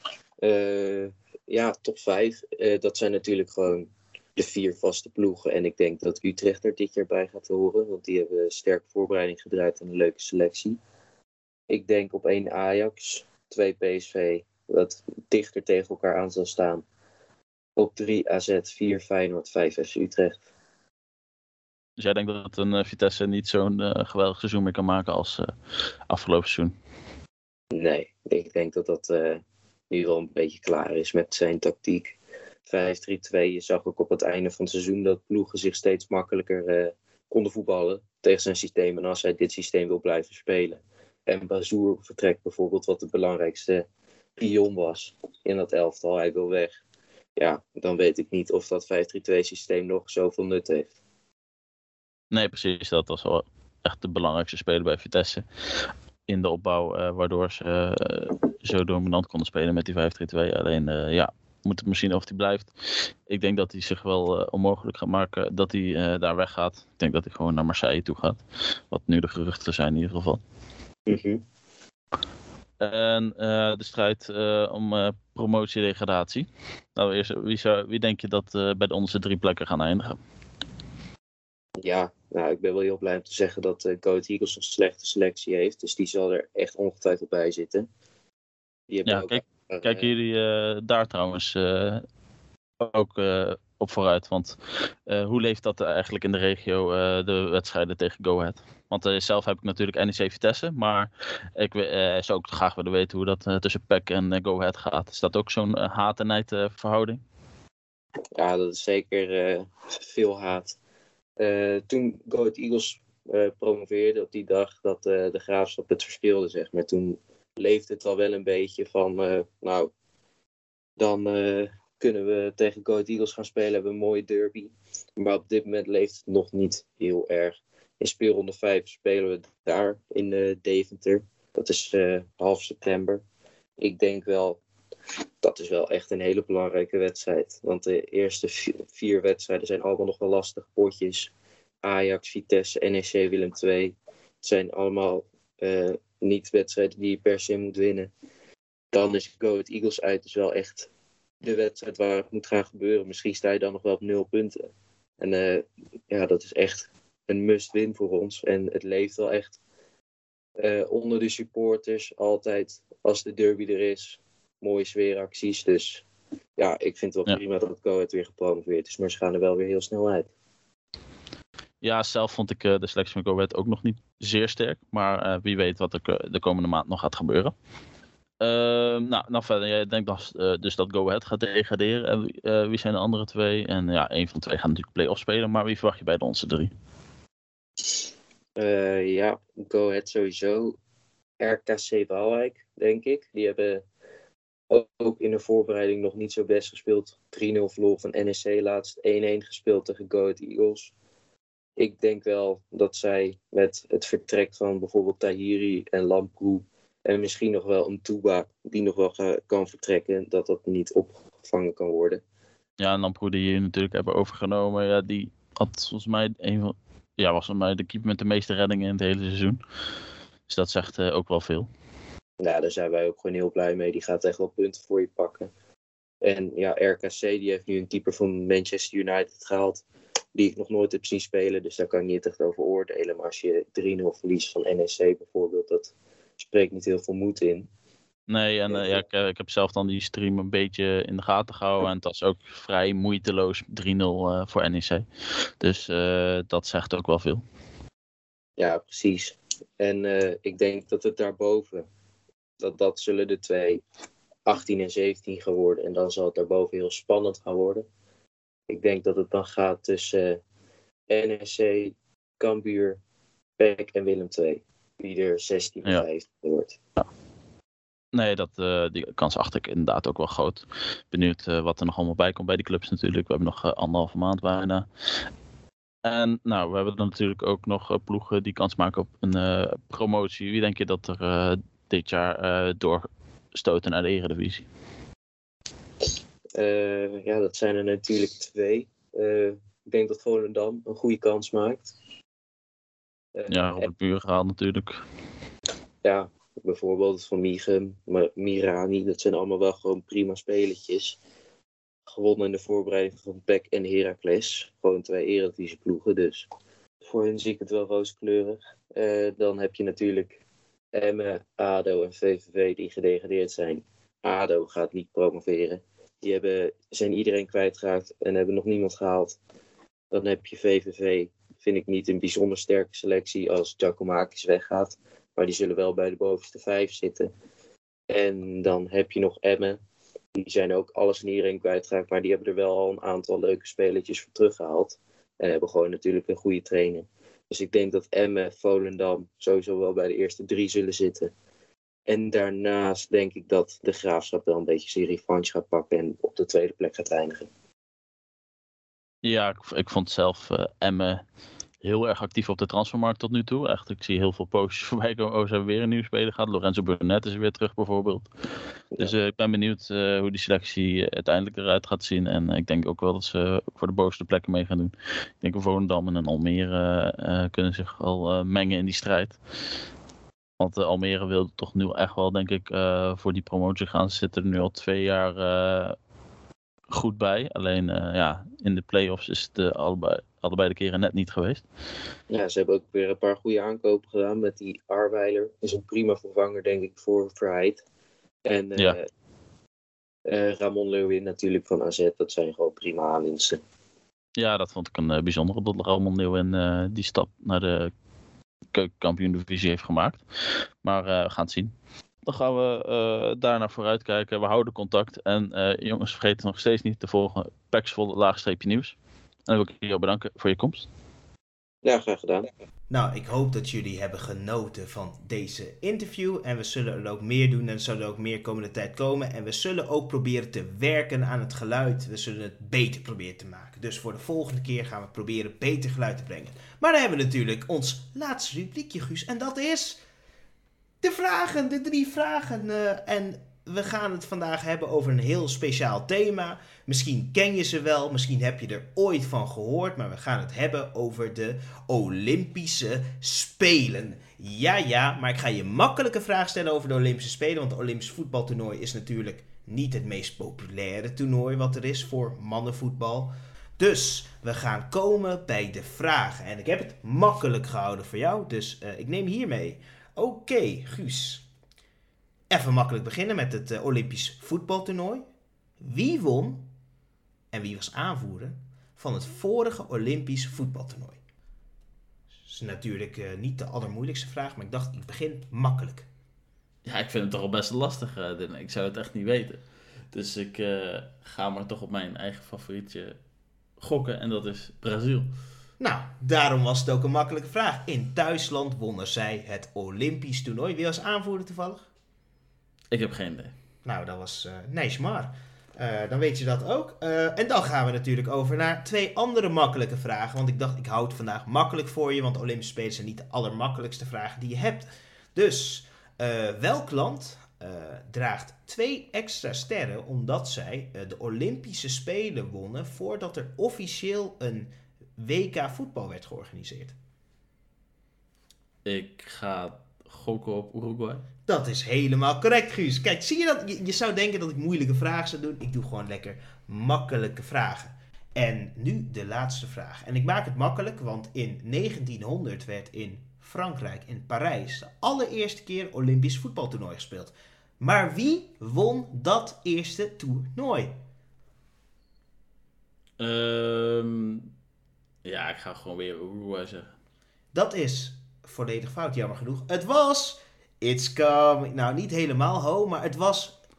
ja, top 5. dat zijn natuurlijk gewoon de vier vaste ploegen. En ik denk dat Utrecht er dit jaar bij gaat horen. Want die hebben een sterke voorbereiding gedraaid en een leuke selectie. Ik denk op één Ajax, twee PSV, wat dichter tegen elkaar aan zal staan. Op 3 AZ, 4 Feyenoord, 5 FC Utrecht. Dus jij denkt dat een uh, Vitesse niet zo'n uh, geweldig seizoen meer kan maken als uh, afgelopen seizoen? Nee, ik denk dat dat nu wel een beetje klaar is met zijn tactiek. 5-3-2. Je zag ook op het einde van het seizoen dat ploegen zich steeds makkelijker konden voetballen tegen zijn systeem. En als hij dit systeem wil blijven spelen. En Bazoer vertrekt bijvoorbeeld, wat de belangrijkste pion was in dat elftal. Hij wil weg. Ja, dan weet ik niet of dat 5-3-2 systeem nog zoveel nut heeft. Nee, precies. Dat was wel echt de belangrijkste speler bij Vitesse. In de opbouw, uh, waardoor ze uh, zo dominant konden spelen met die 5-3-2. Alleen, uh, ja, moet het misschien of hij blijft. Ik denk dat hij zich wel onmogelijk gaat maken dat hij daar weggaat. Ik denk dat hij gewoon naar Marseille toe gaat. Wat nu de geruchten zijn in ieder geval. Mm -hmm. En de strijd om promotie-degradatie. Nou, eerst, wie, zou, wie denk je dat bij de onderste drie plekken gaan eindigen? Ja, nou, ik ben wel heel blij om te zeggen dat uh, Go Eagles een slechte selectie heeft. Dus die zal er echt ongetwijfeld bij zitten. Die ja, kijk, kijken jullie daar trouwens ook op vooruit? Want hoe leeft dat eigenlijk in de regio, de wedstrijden tegen Go Ahead? Want uh, zelf heb ik natuurlijk NEC Vitesse. Maar ik zou ook graag willen weten hoe dat tussen PEC en Go Ahead gaat. Is dat ook zo'n haat- en verhouding? Ja, dat is zeker veel haat. toen Go Ahead Eagles promoveerde op die dag dat de graafschap het verspeelde, zeg maar. Toen leefde het al wel een beetje van, nou, dan kunnen we tegen Go Ahead Eagles gaan spelen, hebben een mooie derby. Maar op dit moment leeft het nog niet heel erg. In speelronde 5 spelen we daar in uh, Deventer. Dat is uh, half september. Ik denk wel, dat is wel echt een hele belangrijke wedstrijd. Want de eerste vier wedstrijden zijn allemaal nog wel lastig potjes. Ajax, Vitesse, NEC, Willem II. Het zijn allemaal uh, niet wedstrijden die je per se moet winnen. Dan is Go Eagles uit dus wel echt de wedstrijd waar het moet gaan gebeuren. Misschien sta je dan nog wel op nul punten. En ja, dat is echt een must-win voor ons. En het leeft wel echt uh, onder de supporters. Altijd als de derby er is. Mooie sfeeracties. Dus ja, ik vind het wel ja. prima dat het Go weer gepromoveerd is. Maar ze gaan er wel weer heel snel uit. Ja, zelf vond ik uh, de selectie van Go ook nog niet zeer sterk. Maar wie weet wat er de komende maand nog gaat gebeuren. Ehm, nou, nou verder, jij denkt dat, dus dat Go Ahead gaat degraderen. En wie zijn de andere twee? En ja, één van twee gaat natuurlijk play-off spelen. Maar wie verwacht je bij de onze drie? Uh, ja, Go Ahead sowieso. RKC Waalwijk, denk ik. Die hebben ook in de voorbereiding nog niet zo best gespeeld. 3-0 verloren van NEC laatst. 1-1 gespeeld tegen Go Ahead Eagles. Ik denk wel dat zij met het vertrek van bijvoorbeeld Tahiri en Lamproe en misschien nog wel een Tuba die nog wel kan vertrekken, dat dat niet opgevangen kan worden. Ja, en Lamproe die je natuurlijk hebben overgenomen, ja, die had volgens mij een van, ja, was mij de keeper met de meeste reddingen in het hele seizoen. Dus dat zegt uh, ook wel veel. Ja, daar zijn wij ook gewoon heel blij mee. Die gaat echt wel punten voor je pakken. En ja, RKC die heeft nu een keeper van Manchester United gehaald. Die ik nog nooit heb zien spelen. Dus daar kan ik niet echt over oordelen. Maar als je 3-0 verliest van NEC bijvoorbeeld, dat spreekt niet heel veel moed in. Nee, en uh, ja, ik, ik, heb zelf dan die stream een beetje in de gaten gehouden. En het was ook vrij moeiteloos 3-0 uh, voor NEC. Dus uh, dat zegt ook wel veel. Ja, precies. En ik denk dat het daarboven, dat dat zullen de twee 18 en 17 gaan worden. En dan zal het daarboven heel spannend gaan worden. Ik denk dat het dan gaat tussen NEC, Cambuur, PEC en Willem II. Wie er 16 en ja. 15 wordt. Ja. Nee, dat, uh, die kans acht ik inderdaad ook wel groot. Benieuwd uh, wat er nog allemaal bij komt bij die clubs natuurlijk. We hebben nog uh, anderhalve maand bijna. En nou, we hebben dan natuurlijk ook nog ploegen die kans maken op een promotie. Wie denk je dat er dit jaar doorstoten naar de Eredivisie? Eh, ja, dat zijn er natuurlijk twee. Eh, ik denk dat Volendam een goede kans maakt. Eh, Ja, Robert Buur gehaald natuurlijk. ja, bijvoorbeeld van maar Mirani, dat zijn allemaal wel gewoon prima spelertjes. Gewonnen in de voorbereiding van PEC en Heracles. Gewoon twee eredivisieploegen, dus voor hen zie ik het wel rooskleurig. Eh, dan heb je natuurlijk Emmen, ADO en VVV die gedegradeerd zijn. ADO gaat niet promoveren. Die hebben, zijn iedereen kwijtgeraakt en hebben nog niemand gehaald. Dan heb je VVV, vind ik niet een bijzonder sterke selectie als Giacomakis weggaat. Maar die zullen wel bij de bovenste vijf zitten. En dan heb je nog Emmen. Die zijn ook alles en iedereen kwijtgeraakt. Maar die hebben er wel al een aantal leuke spelertjes voor teruggehaald. En hebben gewoon natuurlijk een goede trainer. Dus ik denk dat Emmen, Volendam sowieso wel bij de eerste drie zullen zitten. En daarnaast denk ik dat de Graafschap wel een beetje zijn revanche gaat pakken. En op de tweede plek gaat eindigen. Ja, ik, ik vond zelf eh Emme heel erg actief op de transfermarkt tot nu toe. Echt, ik zie heel veel postjes voorbij komen. Oh, ze hebben weer een nieuwe speler gehad. Lorenzo Burnett is weer terug bijvoorbeeld. Dus eh, ik ben benieuwd eh, hoe die selectie uiteindelijk eruit gaat zien. En ik denk ook wel dat ze voor de bovenste plekken mee gaan doen. Ik denk dat Volendam en Almere kunnen zich al mengen in die strijd. Want Almere wil toch nu echt wel, denk ik, voor die promotie gaan. Ze zitten er nu al twee jaar goed bij. Alleen eh, ja, in de play-offs is het eh, allebei, allebei de keren net niet geweest. Ja, ze hebben ook weer een paar goede aankopen gedaan met die Arweiler. Is een prima vervanger, denk ik, voor Verheid. En eh, Ja. Ramon Lewin natuurlijk van AZ. Dat zijn gewoon prima aanwinsten. Ja, dat vond ik een uh, bijzondere dat Ramon uh, die stap naar de keukenkampioen divisie heeft gemaakt. Maar we gaan het zien. Dan gaan we uh, daarna vooruit kijken. We houden contact. En uh, jongens, vergeet nog steeds niet te volgen. Paxvol laagstreepje nieuws. En dan wil ik jou bedanken voor je komst. Ja, graag gedaan. Nou, ik hoop dat jullie hebben genoten van deze interview. En we zullen er ook meer doen en er zullen ook meer komende tijd komen. En we zullen ook proberen te werken aan het geluid. We zullen het beter proberen te maken. Dus voor de volgende keer gaan we proberen beter geluid te brengen. Maar dan hebben we natuurlijk ons laatste rubriekje, Guus. En dat is de vragen, de drie vragen. Uh, en we gaan het vandaag hebben over een heel speciaal thema. Misschien ken je ze wel, misschien heb je er ooit van gehoord, maar we gaan het hebben over de Olympische Spelen. Ja, ja, maar ik ga je makkelijke vraag stellen over de Olympische Spelen, want het Olympisch voetbaltoernooi is natuurlijk niet het meest populaire toernooi wat er is voor mannenvoetbal. Dus we gaan komen bij de vragen. En ik heb het makkelijk gehouden voor jou, dus uh, ik neem hiermee. Oké, Guus. Even makkelijk beginnen met het uh, Olympisch voetbaltoernooi. Wie won en wie was aanvoerder van het vorige Olympisch voetbaltoernooi? Dat is natuurlijk uh, niet de allermoeilijkste vraag, maar ik dacht ik begin makkelijk. Ja, ik vind het toch al best lastig, uh, Ik zou het echt niet weten. Dus ik ga maar toch op mijn eigen favorietje gokken en dat is Brazil. Nou, daarom was het ook een makkelijke vraag. In Duitsland wonnen zij het Olympisch toernooi. Wie was aanvoerder toevallig? Ik heb geen idee. Nou, dat was uh, Neymar. Uh, dan weet je dat ook. Uh, en dan gaan we natuurlijk over naar twee andere makkelijke vragen. Want ik dacht, ik houd het vandaag makkelijk voor je. Want Olympische Spelen zijn niet de allermakkelijkste vragen die je hebt. Dus, uh, welk land draagt twee extra sterren omdat zij de Olympische Spelen wonnen voordat er officieel een WK voetbal werd georganiseerd? Ik ga gokken op Uruguay. Dat is helemaal correct, Guus. Kijk, zie je dat? Je, je, zou denken dat ik moeilijke vragen zou doen. Ik doe gewoon lekker makkelijke vragen. En nu de laatste vraag. En ik maak het makkelijk, want in 1900 werd in Frankrijk, in Parijs, de allereerste keer Olympisch voetbaltoernooi gespeeld. Maar wie won dat eerste toernooi? Um, ja, ik ga gewoon weer Uruguay zeggen. Dat is volledig fout, jammer genoeg. Het was It's coming. Nou, niet helemaal ho, maar het was